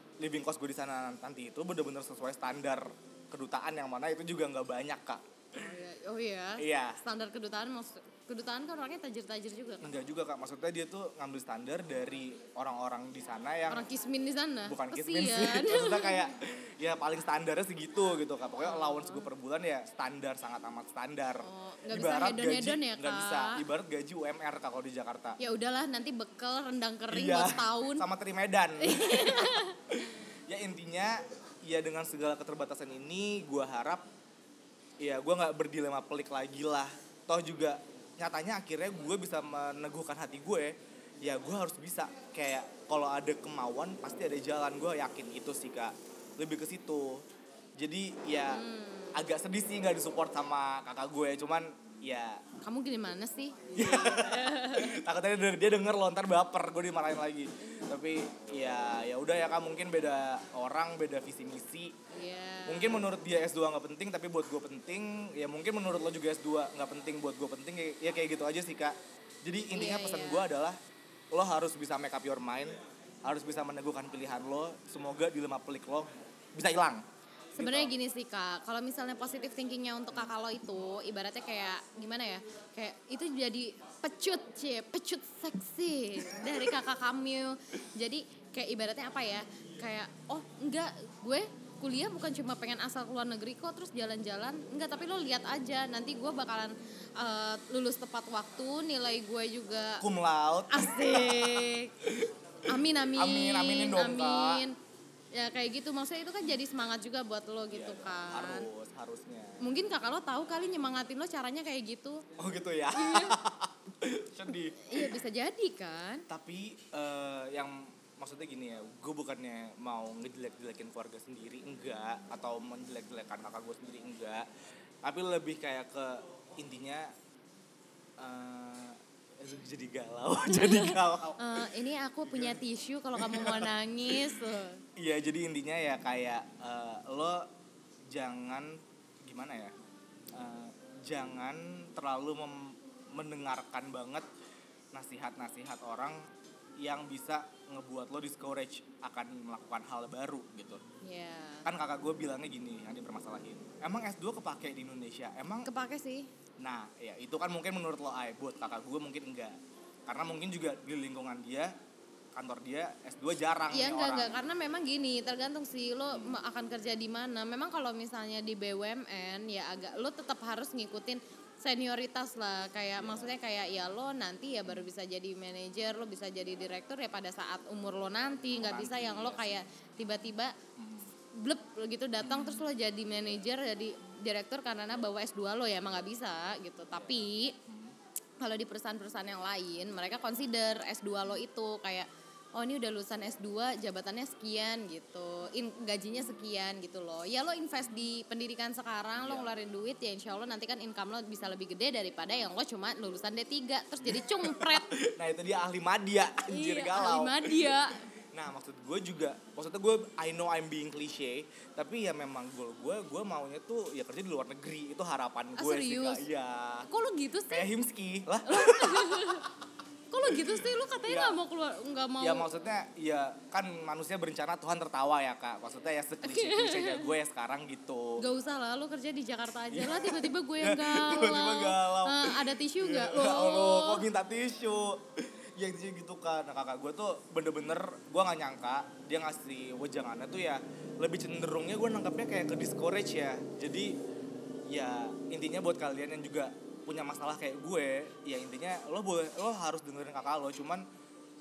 living cost gue di sana nanti itu bener-bener sesuai standar kedutaan yang mana itu juga nggak banyak kak Oh, iya. Oh, iya. Iya. Standar kedutaan maksud kedutaan kan orangnya tajir-tajir juga kan. Enggak juga kak, maksudnya dia tuh ngambil standar dari orang-orang di sana yang Orang kismin di sana. Iya. bukan kismin sih. Kesian. Maksudnya kayak ya paling standarnya segitu gitu kak. Pokoknya allowance gue per bulan ya standar sangat amat standar. Oh, nggak bisa hedon-hedon ya, nggak bisa. Kak? Ibarat gaji UMR kak kalau di Jakarta. ya udahlah nanti bekal rendang kering Iya, buat setahun Iya. Sama teri Medan. ya intinya ya dengan segala keterbatasan ini gue harap ya gue nggak berdilema pelik lagi lah. Toh juga nyatanya akhirnya gue bisa meneguhkan hati gue. Ya gue harus bisa kayak kalau ada kemauan pasti ada jalan gue yakin itu sih kak. Lebih ke Hmm. situ. Jadi ya agak sedih sih nggak disupport sama kakak gue. Cuman ya Kamu gimana sih? takutnya dia, dia denger lontar baper gue dimarahin lagi tapi ya ya udah ya kan mungkin beda orang beda visi misi Iya. mungkin menurut dia S2 nggak penting tapi buat gue penting ya mungkin menurut lo juga S2 nggak penting buat gue penting ya, ya kayak gitu aja sih kak jadi intinya Iya, pesan iya. gue adalah lo harus bisa make up your mind harus bisa meneguhkan pilihan lo semoga dilema pelik lo bisa hilang Sebenarnya Gitu. gini sih kak, kalau misalnya positive thinkingnya untuk kakak lo itu, ibaratnya kayak gimana ya, kayak itu jadi pecut cie, pecut seksi dari kakak kamu. Jadi kayak ibaratnya apa ya, kayak oh enggak gue kuliah bukan cuma pengen asal keluar negeri kok terus jalan-jalan enggak tapi lo lihat aja nanti gue bakalan eh, lulus tepat waktu nilai gue juga cum laude Asik. Amin amin. Amin, aminin dong, Kak. Amin. Ya kayak gitu maksudnya itu kan jadi semangat juga buat lo Ya, gitu kan. harus harusnya Mungkin kakak lo tahu kali nyemangatin lo caranya kayak gitu. oh gitu ya sedih Iya bisa jadi kan. tapi eh, yang maksudnya gini ya gue bukannya mau ngejelek-jelekin keluarga sendiri enggak atau menjelek-jelekan kakak gue sendiri enggak tapi lebih kayak ke intinya eh jadi galau jadi galau Eh, ini aku punya tisu kalau kamu mau nangis. tuh. Iya jadi intinya ya kayak eh, lo jangan gimana ya eh, jangan terlalu mem- mendengarkan banget nasihat-nasihat orang yang bisa ngebuat lo discourage akan melakukan hal baru gitu Ya. kan kakak gue bilangnya gini yang dipermasalahin emang S2 kepake di Indonesia emang Kepake sih. Nah, ya itu kan mungkin menurut lo ay, buat kakak gue mungkin enggak. Karena mungkin juga di lingkungan dia, kantor dia S2 jarang Iya nih enggak orang. enggak karena memang gini tergantung sih lo ma- akan kerja di mana. Memang kalau misalnya di BUMN ya agak lo tetap harus ngikutin senioritas lah kayak Iya. maksudnya kayak ya lo nanti ya baru bisa jadi manajer lo bisa jadi direktur ya pada saat umur lo nanti nggak bisa Nanti, yang lo iya Hmm. kayak tiba-tiba blep lo gitu datang terus lo jadi manajer jadi direktur karena bawa S2 lo ya emang nggak bisa gitu Iya. tapi kalau di perusahaan-perusahaan yang lain mereka consider S2 lo itu kayak oh ini udah lulusan S2 jabatannya sekian gitu in, gajinya sekian gitu loh ya lo invest di pendidikan sekarang lo Iya. ngeluarin duit ya insya Allah nanti kan income lo bisa lebih gede daripada yang lo cuma lulusan D3 terus jadi cungpret Nah, itu dia ahli madya, anjir Iya, galau. ahli dia Nah, maksud gue juga, maksudnya gue I know I'm being cliche, tapi ya memang goal gue, gue maunya tuh ya kerja di luar negeri, itu harapan Ah, gue sih. serius? Kak. Iya. kok lo gitu Kayak sih Himski lah. kok lo gitu sih lo Iya. katanya nggak mau keluar nggak mau Ya maksudnya ya kan manusia berencana Tuhan tertawa ya kak. Maksudnya ya seklice-klicenya gue ya sekarang gitu. Gak usah lah, lo kerja di Jakarta aja lah. Tiba-tiba gue yang galau. Iya. Tiba-tiba galau. Eh, ada tisu nggak? Oh. Ya Allah, Loh. kok minta tisu? Ya gitu, gitu kan. Nah kakak gue tuh bener-bener, gue gak nyangka dia ngasih wejangannya tuh ya lebih cenderungnya gue nangkepnya kayak ke discourage ya. Jadi ya intinya buat kalian yang juga punya masalah kayak gue, ya intinya lo boleh, lo harus dengerin kakak lo. Cuman